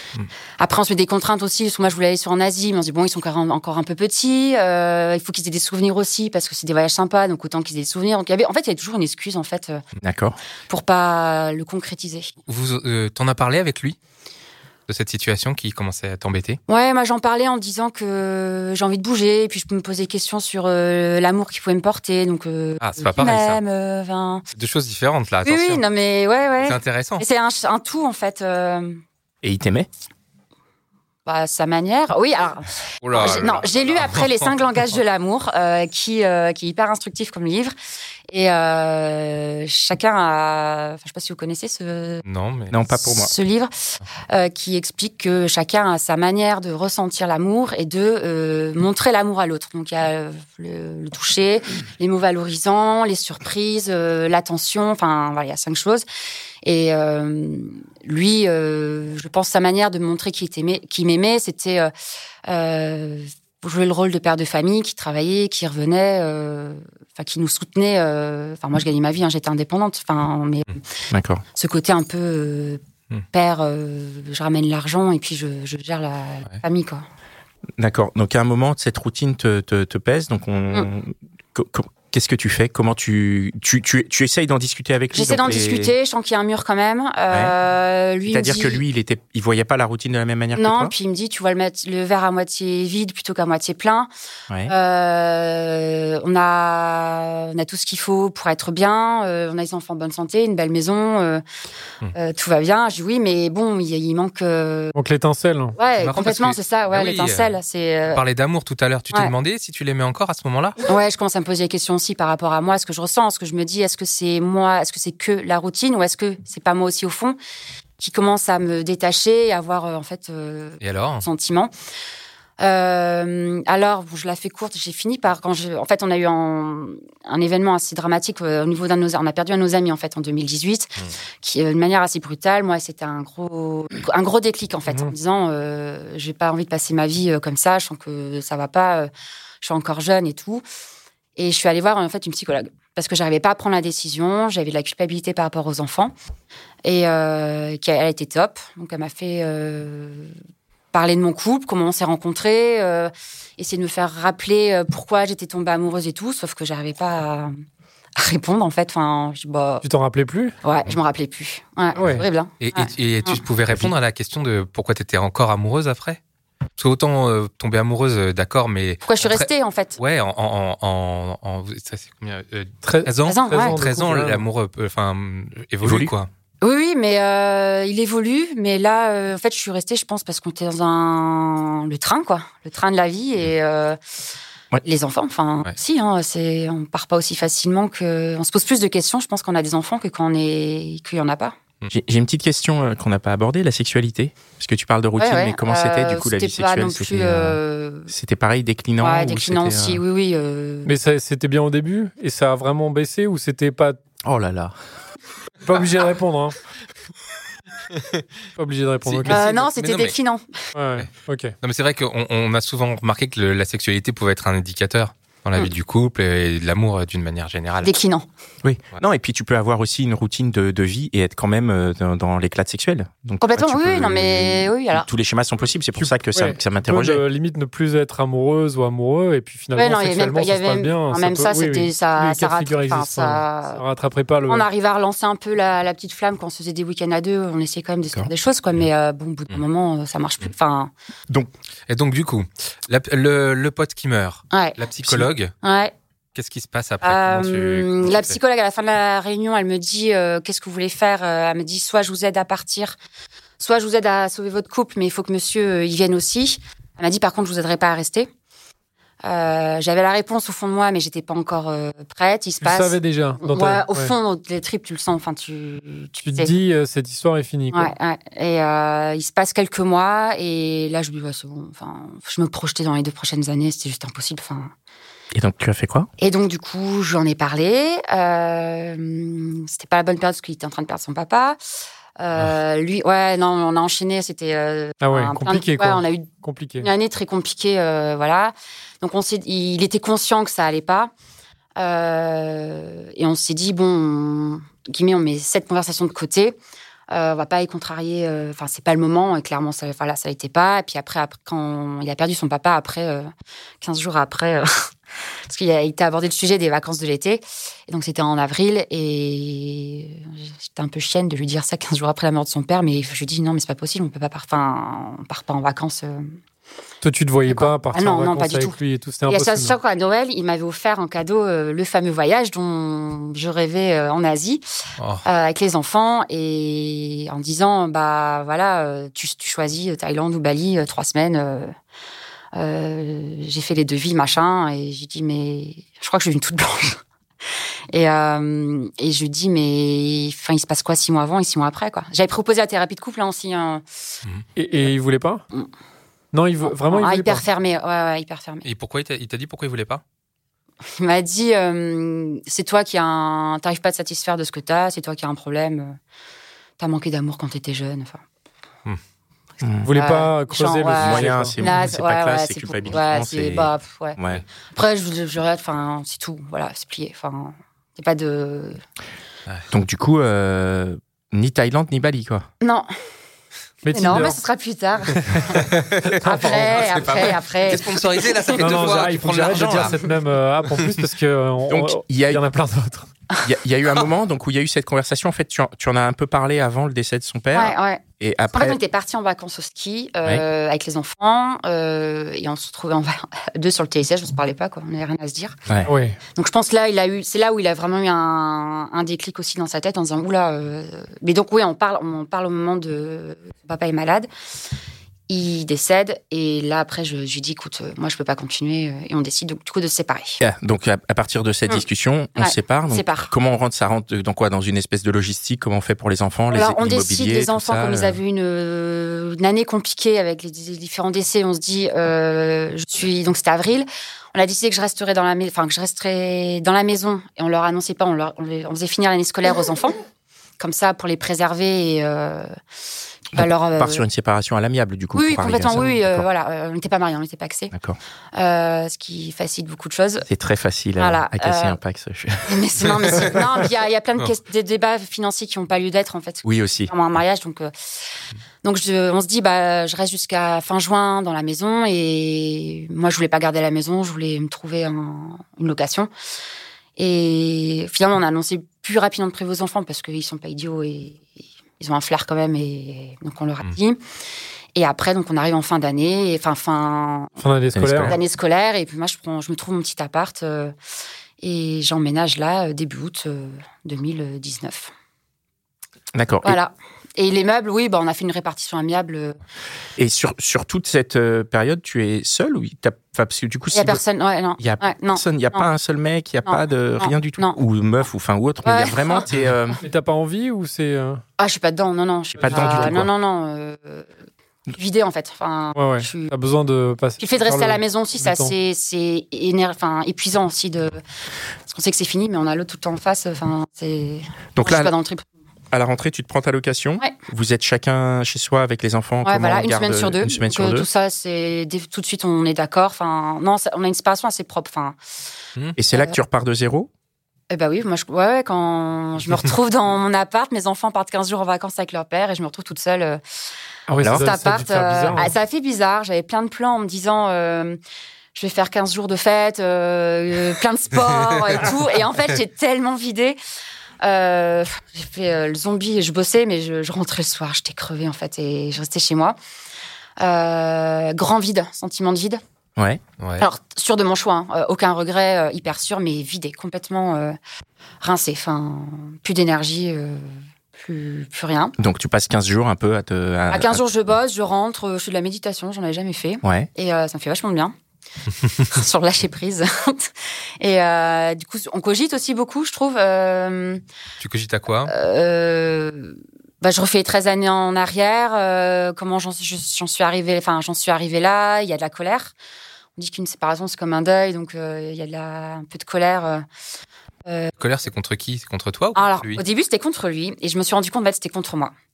Hmm. Après, on se met des contraintes aussi. Parce que moi, je voulais aller sur en Asie, mais on se dit bon, ils sont quand même encore un peu petits. euh, il faut qu'ils aient des souvenirs aussi, parce que c'est des voyages sympas, donc autant qu'ils aient des souvenirs. Donc, il y avait, en fait, il y avait toujours une excuse en fait euh, D'accord. pour pas le concrétiser. Vous, euh, t'en as parlé avec lui de cette situation qui commençait à t'embêter Ouais, moi j'en parlais en disant que j'ai envie de bouger, et puis je me posais des questions sur euh, l'amour qu'il pouvait me porter, donc. euh, Ah, c'est pas pareil, ça. qu'il m'aime, euh, enfin. C'est Deux choses différentes là, Oui, attention. oui, non mais ouais, ouais. C'est intéressant. Et C'est un, un tout en fait, euh, Et il t'aimait bah, sa manière. Oui, alors Oh là j'ai- là non, là j'ai là lu là. après les cinq langages de l'amour, euh, qui euh, qui est hyper instructif comme livre, et euh, chacun a. Enfin, je sais pas si vous connaissez ce. Non, mais Non, pas pour moi. Ce livre euh, qui explique que chacun a sa manière de ressentir l'amour et de euh, montrer l'amour à l'autre. Donc il y a euh, le, le toucher, les mots valorisants, les surprises, euh, l'attention. Enfin voilà, il y a cinq choses. Et euh, lui, euh, je pense sa manière de me montrer qu'il était aimé- qu'il m'aimait, c'était euh, euh, jouer le rôle de père de famille qui travaillait, qui revenait, euh, enfin qui nous soutenait. euh, Enfin moi je gagnais ma vie, hein, j'étais indépendante. Enfin mais D'accord. ce côté un peu euh, Hmm. père, euh, je ramène l'argent et puis je, je gère la Ouais. famille quoi. D'accord. Donc à un moment, cette routine te, te, te pèse. Donc on. Mm. co- co- Qu'est-ce que tu fais Comment tu tu, tu tu essayes d'en discuter avec lui J'essaie donc d'en les- discuter, je sens qu'il y a un mur quand même. Euh, lui, il me C'est-à-dire dit- que lui, il était, il voyait pas la routine de la même manière non, que toi. puis il me dit tu vois le, mettre- le verre à moitié vide plutôt qu'à moitié plein. Ouais. Euh, on a on a tout ce qu'il faut pour être bien. euh, on a des enfants en bonne santé, une belle maison, euh, euh, tout va bien. Je dis oui, mais bon, il, il manque euh, Donc l'étincelle. ouais marrant complètement, parce que- c'est ça, ouais Bah oui, l'étincelle, c'est euh, On parlait d'amour tout à l'heure. Tu t'es Ouais. demandé si tu l'aimais encore à ce moment-là Ouais, je commence à me poser des questions aussi par rapport à moi, ce que je ressens, ce que je me dis, est-ce que c'est moi, est-ce que c'est que la routine ou est-ce que c'est pas moi aussi au fond qui commence à me détacher et avoir euh, en fait euh, Et alors sentiment. Euh, alors, bon, je la fais courte. J'ai fini par quand je. En fait, on a eu un, un événement assez dramatique euh, au niveau d'un de nos. On a perdu un de nos amis en fait en 2018, qui euh, de manière assez brutale. Moi, c'était un gros, un gros déclic en fait, Mhm. en me disant, euh, j'ai pas envie de passer ma vie euh, comme ça. Je sens que ça va pas. euh, je suis encore jeune et tout. Et je suis allée voir en fait une psychologue parce que j'arrivais pas à prendre la décision. J'avais de la culpabilité par rapport aux enfants et euh, qui a- elle a été top. Donc elle m'a fait euh, parler de mon couple, comment on s'est rencontrés, euh, essayer de me faire rappeler euh, pourquoi j'étais tombée amoureuse et tout. Sauf que j'arrivais pas à, à répondre en fait. Enfin, je, bah, Tu t'en rappelais plus ouais, je me rappelais plus. Ouais, Ouais. horrible. hein. Et, et- Ouais. et, tu pouvais répondre à la question de pourquoi tu étais encore amoureuse après Parce que autant euh, tomber amoureuse, euh, d'accord, mais. Pourquoi je suis Après- restée en fait Ouais, en. en, en, en- en- ça, c'est combien Euh, Très- 13 ans 13 ans, ouais. 13 ans, l'amour euh, peut- enfin, évolue, Évolue. quoi. Oui, oui, mais euh, il évolue. Mais là, euh, en fait, je suis restée, je pense, parce qu'on était dans un le train, quoi, le train de la vie et euh, Mmh. Ouais. les enfants. Enfin, Ouais. si, hein, c'est on part pas aussi facilement que on se pose plus de questions. Je pense qu'on a des enfants que quand on est qu'il y en a pas. J'ai j'ai une petite question euh, qu'on n'a pas abordée, la sexualité. Parce que tu parles de routine, Ouais, ouais. mais comment Euh, c'était du coup la vie c'était pas sexuelle non C'était plus. euh, euh, c'était pareil, déclinant ouais, ou déclinant c'était, euh, aussi. Oui, oui. euh, Mais ça- c'était bien au début et ça a vraiment baissé ou c'était pas Oh là là. pas obligé de répondre. hein. pas obligé de répondre. Si. ok. mais euh, non, mais c'était non, mais- déclinant. Ouais, ok. Non, mais c'est vrai qu'on on a souvent remarqué que le- la sexualité pouvait être un indicateur dans la Mm. vie du couple et de l'amour euh, d'une manière Ah, générale. Déclinant. Oui. Ouais. Non, et puis tu peux avoir aussi une routine de, de vie et être quand même euh, dans, dans l'éclat sexuel. Donc, Complètement, tu oui, peux- oui, non, mais oui, alors. Tous les schémas sont possibles, c'est pour Tu- ça que ça, ouais. que ça Tu peux, m'interrogeait. euh, limite ne plus être amoureuse ou amoureux et puis finalement Ouais, non, il y avait même, sexuellement il y ça se avait passe même, bien. enfin, même peut- ça, oui, c'était oui. ça, Les ça, cas de rat- figure enfin, existent, ça- ouais. Ça rattrapait pas le. On arrive à relancer un peu la, la petite flamme quand on se faisait des week-ends à deux. On essayait quand même de se faire D'accord. des choses, quoi. Mais euh, bon, au bout d'un Mm. moment, euh, ça marche plus. Enfin, Et donc, du coup, la- le, le pote qui meurt, ouais, la psychologue, ouais. qu'est-ce qui se passe après Comment tu- Euh, comment tu la fais psychologue, à la fin de la réunion, elle me dit euh, Qu'est-ce que vous voulez faire Euh, Elle me dit Soit je vous aide à partir, soit je vous aide à sauver votre couple, mais il faut que monsieur euh, y vienne aussi. Elle m'a dit Par contre, je vous aiderai pas à rester. Euh, J'avais la réponse au fond de moi, mais j'étais pas encore euh, prête. Il se Tu le passe. savais déjà. Dans ta- Ouais, au ouais. fond, dans les tripes, tu le sens. Enfin, tu, tu te sais. dis euh, cette histoire est finie. quoi. Ouais, ouais. Et euh, il se passe quelques bah, mois, et là, je me dis, ouais, c'est bon. Enfin, je me projetais dans les deux prochaines années, c'était juste impossible. Enfin, Et donc, tu as fait quoi Et donc, du coup, j'en ai parlé. Euh, c'était pas la bonne période parce qu'il était en train de perdre son papa. Euh, Lui, ouais, non, on a enchaîné. C'était euh, Ah ouais, un plein de- compliqué, ouais, quoi. on a eu Compliqué. une année très compliquée, euh, voilà. Donc, on s'est, il était conscient que ça allait pas. Euh, et on s'est dit, bon, on, guillemets, on met cette conversation de côté. Euh, on va pas y contrarier. euh, Enfin, c'est pas le moment. Et clairement, ça, enfin, là, ça l'était pas. Et puis après, après, quand il a perdu son papa, après, euh, 15 jours après, euh, parce qu'il a été abordé le sujet des vacances de l'été. Et donc, c'était en avril. Et j'étais un peu chienne de lui dire ça 15 jours après la mort de son père. Mais je lui dis, non, mais c'est pas possible. On peut pas partir. Enfin, on part pas en vacances. euh, Toi, tu te voyais D'accord. pas partir Ah non, en non, vacances pas du avec tout. lui et tout. C'était il y a ça, impossible. ça qu'à Noël, il m'avait offert en cadeau euh, le fameux voyage dont je rêvais euh, en Asie Oh. euh, avec les enfants et en disant bah voilà euh, tu, tu choisis Thaïlande ou Bali euh, trois semaines. euh, euh, j'ai fait les devis machin et j'ai dit mais je crois que j'ai une toute blanche. Et, euh, et je lui dis mais enfin il se passe quoi six mois avant et six mois après quoi. J'avais proposé la thérapie de couple hein, aussi hein. Et, et il voulait pas Mm. Non, il veut, vraiment, il Ah, voulait hyper pas. fermé ouais, ouais hyper fermé. Et pourquoi il t'a- il t'a dit pourquoi il voulait pas Il m'a dit euh, c'est toi qui as un... t'arrives pas à te satisfaire de ce que t'as, c'est toi qui as un problème. euh, T'as manqué d'amour quand t'étais jeune. Enfin, Il voulait Ah, pas genre, creuser le ouais, sujet, Moyen, quoi. c'est- naze, pas classe, c'est pour- culpabilisant, ouais, c'est- c'est- Mm. bah, pff, ouais. Ouais. Après, je, je, je regarde, enfin, c'est tout. Voilà, c'est plié. Enfin, y a pas de. Donc, du coup, euh, ni Thaïlande, ni Bali, quoi. Non, Mais mais non, Tinder. mais ce sera plus tard. c'est pas après, après, vrai. après. T'es sponsorisé là, ça fait Non, deux non, fois. j'arrête, Tu il faut prends que de j'arrête de l'argent dire là. cette même euh, app en plus parce que euh, on- Donc, on- il y a- il y en a plein d'autres. Il y, a- il y a eu un moment donc où il y a eu cette conversation. En fait, tu en, tu en as un peu parlé avant le décès de son père. Ouais, ouais. Et En fait, après, on était partis en vacances au ski euh, avec les enfants euh, et on se retrouvait en va- deux sur le TSH, on se parlait pas, quoi. on n'avait rien à se dire. Ouais. Donc je pense là, il a eu, c'est là où il a vraiment eu un, un déclic aussi dans sa tête en disant oula. euh... Mais donc oui, on parle, on parle au moment de son papa est malade, il décède et là après je, je lui dis écoute, euh, moi je peux pas continuer euh, et on décide donc du coup de se séparer. Ah, donc à, à partir de cette Mm. discussion, on Ouais, se sépare. on Donc, sépare. Comment on rentre ça rentre dans quoi Dans une espèce de logistique Comment on fait pour les enfants, les Alors, on immobiliers, décide les tout enfants, ça, comme ils euh, avaient une, euh, une année compliquée avec les, les différents décès, on se dit, euh, je suis donc c'était avril. On a décidé que je resterais dans la, mai- enfin que je resterais dans la maison et on leur annonçait pas, on leur, on, les- on faisait finir l'année scolaire aux enfants, comme ça pour les préserver et euh, pas Donc, leur. euh, on part sur une séparation à l'amiable du coup. oui, oui, pour arriver à complètement, ça. oui, euh, D'accord. voilà, euh, on n'était pas mariés, on n'était pas axés, D'accord. euh, ce qui facilite beaucoup de choses. C'est très facile à- Voilà, à, casser euh, un pack. ça, je- Mais c'est- non, mais c'est- non, il y a, il y a plein de Non. ques- des débats financiers qui n'ont pas lieu d'être en fait. Oui aussi. Vraiment un mariage. Donc, euh, donc je- on se dit, bah, je reste jusqu'à fin juin dans la maison. Et moi, je voulais pas garder la maison, je voulais me trouver un- une location. Et finalement, on a annoncé plus rapidement de prévu aux enfants parce qu'ils sont pas idiots et et ils ont un flair quand même. Et donc, on leur a Mm. dit. Et après, donc, on arrive en fin d'année, et enfin, fin, Fin d'année scolaire. scolaire. d'année scolaire. Et puis moi, je, prends, je me trouve mon petit appart euh, et j'emménage là euh, début août euh, 2019. D'accord. Et- Voilà. Et les meubles, oui, bah, on a fait une répartition amiable. euh, Et, sur sur toute cette euh, période, tu es seul ou il t'a- enfin, parce que du coup, Il n'y a si vous- personne. Ouais, non. Il y a Ouais, non. personne, il n'y a non. pas un seul mec, il n'y a Non, pas de non, rien du tout, non. ou meuf, ou enfin ou autre. Mais il y a Ouais. vraiment tes. euh, Mais t'as pas envie ou c'est. euh, Ah, je suis pas dedans. Non, non. Je suis Ah, pas dedans du tout, quoi. Non, non, non. euh, euh, vidé, en fait. Enfin, Ouais, ouais. je suis- T'as besoin de passer. Puis le fait de rester par à le- la maison aussi, c'est du temps. assez c'est éner- enfin, épuisant aussi. De... Parce qu'on sait que c'est fini, mais on a l'autre tout le temps en face. Enfin, c'est... Donc je suis pas là, dans le trip. à la rentrée, tu te prends ta location. Ouais. Vous êtes chacun chez soi avec les enfants. Ouais, comment on voilà, une garde- semaine sur deux. Une semaine Donc, sur euh, deux. Tout ça, c'est dès- tout de suite, on est d'accord. Enfin, non, ça- on a une séparation assez propre. Enfin, Et c'est là que tu repars de zéro. eh ben oui, moi, je, ouais, ouais, quand je me retrouve dans mon appart, mes enfants partent 15 jours en vacances avec leur père et je me retrouve toute seule. euh, Ah ouais, ça, Alors ça, cet ça a dû appart, te faire euh, bizarre, hein. ah, ça a fait bizarre. J'avais plein de plans en me disant. euh, je vais faire 15 jours de fête, euh, euh, plein de sport et tout. Et en fait, j'ai tellement vidé. Euh, j'ai fait euh, le zombie et je bossais, mais je, je rentrais le soir, j'étais crevée en fait et je restais chez moi. Euh, grand vide, sentiment de vide. Ouais. Ouais. Alors, sûr de mon choix, hein. Euh, aucun regret, euh, hyper sûr, mais vidé, complètement euh, rincé. Enfin, plus d'énergie, euh, plus, plus rien. Donc tu passes 15 jours un peu à te. À Ah. 15 jours, je bosse, je rentre, euh, je fais de la méditation, j'en avais jamais fait. Ouais. Et euh, ça me fait vachement de bien. sur le lâcher prise. et euh, du coup, on cogite aussi beaucoup, je trouve. Euh, Tu cogites à quoi euh, bah, je refais 13 années en arrière. euh, comment j'en je- j'en suis arrivée Enfin, j'en suis arrivée là. Il y a de la colère. On dit qu'une séparation, c'est comme un deuil, donc euh, il y a de la- un peu de colère. euh. Ah, Colère, c'est contre qui C'est contre toi ou contre Alors, euh, lui au début, c'était contre lui, et je me suis rendu compte, en fait, c'était contre moi.